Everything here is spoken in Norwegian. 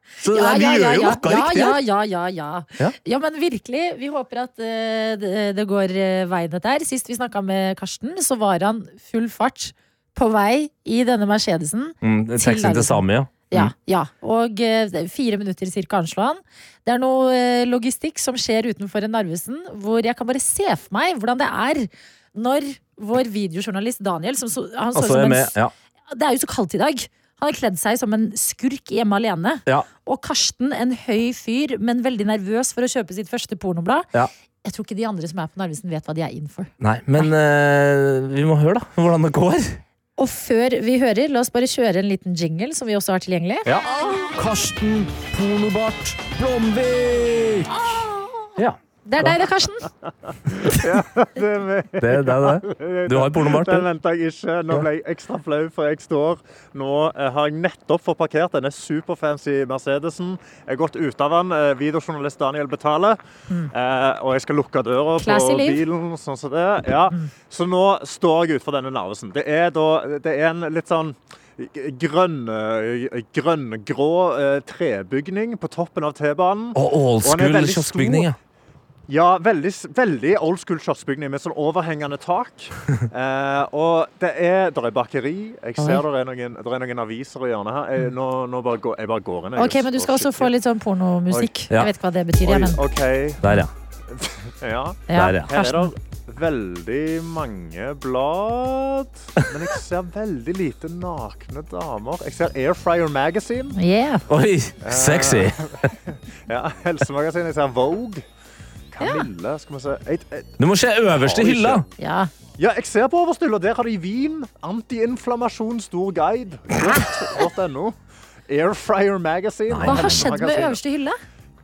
Så det der, vi gjør jo ja, noe riktig. ja, her. ja, ja, ja. Ja. Ja, men virkelig. Vi håper at eh, det, det går eh, veien dette her. Sist vi snakka med Karsten, så var han full fart på vei i denne Mercedesen. Mm, Til liksom. Taxien til Mm. Sami, ja. Ja, ja. Og eh, det er fire minutter cirka anslo han. Det er noe eh, logistikk som skjer utenfor en Narvesen, hvor jeg kan bare se for meg hvordan det er når vår videojournalist Daniel som så, han så ut Altså, som jeg er en, med. Ja. Det er jo så kaldt i dag. Han har kledd seg som en skurk hjemme alene. Ja. Og Karsten, en høy fyr, men veldig nervøs for å kjøpe sitt første pornoblad. Ja. Jeg tror ikke de andre som er på Narvesen, vet hva de er in for. Nei, men eh, vi må høre, da, hvordan det går. Og før vi hører, la oss bare kjøre en liten jingle, som vi også har tilgjengelig. Ja. Karsten Pornobart Blomvik! Ja. Det er deg det, Karsten. Ja, det er meg. Det er deg, det. Du har pornobart, du. Den venta jeg ikke. Nå ble jeg ekstra flau, for jeg står Nå eh, har jeg nettopp fått parkert denne superfancy Mercedesen. Jeg har gått ut av den. eh, Videojournalist Daniel betaler. Mm. Eh, og jeg skal lukke døra Classy på liv. bilen, sånn som det. Ja. Mm. Så nå står jeg utenfor denne Narvesen. Det er da Det er en litt sånn Grønn, eh, grønn-grå eh, trebygning på toppen av T-banen. Og old den er school veldig stor. kioskbygning, ja. Ja, veldig, veldig old school kioskbygning med sånn overhengende tak. Eh, og det er, der er bakeri. Jeg ser Oi. Mm. der er, noen, der er noen aviser i hjørnet her. Jeg, nå, nå bare går, jeg bare går inn. jeg, Ok, og men du står skal også få litt sånn pornomusikk. Oi. Ja. Jeg vet ikke hva det betyr, Oi, jeg, men OK. Der, ja. Ja. Ja, Der, ja. Her er Karsten. det veldig mange blad, men jeg ser veldig lite nakne damer. Jeg ser Airfryer Magazine. Yeah. Oi, sexy. ja, helsemagasin. Jeg ser Vogue. Camilla, skal vi se. Jeg, jeg, Du må se øverst i Har hylla. ikke. Ja, jeg ser på øverste hylla. Der har de vin. Antiinflammasjon stor guide. Godt.no. Airfryer Magazine. Hva har skjedd med Magasinet. øverste hylle?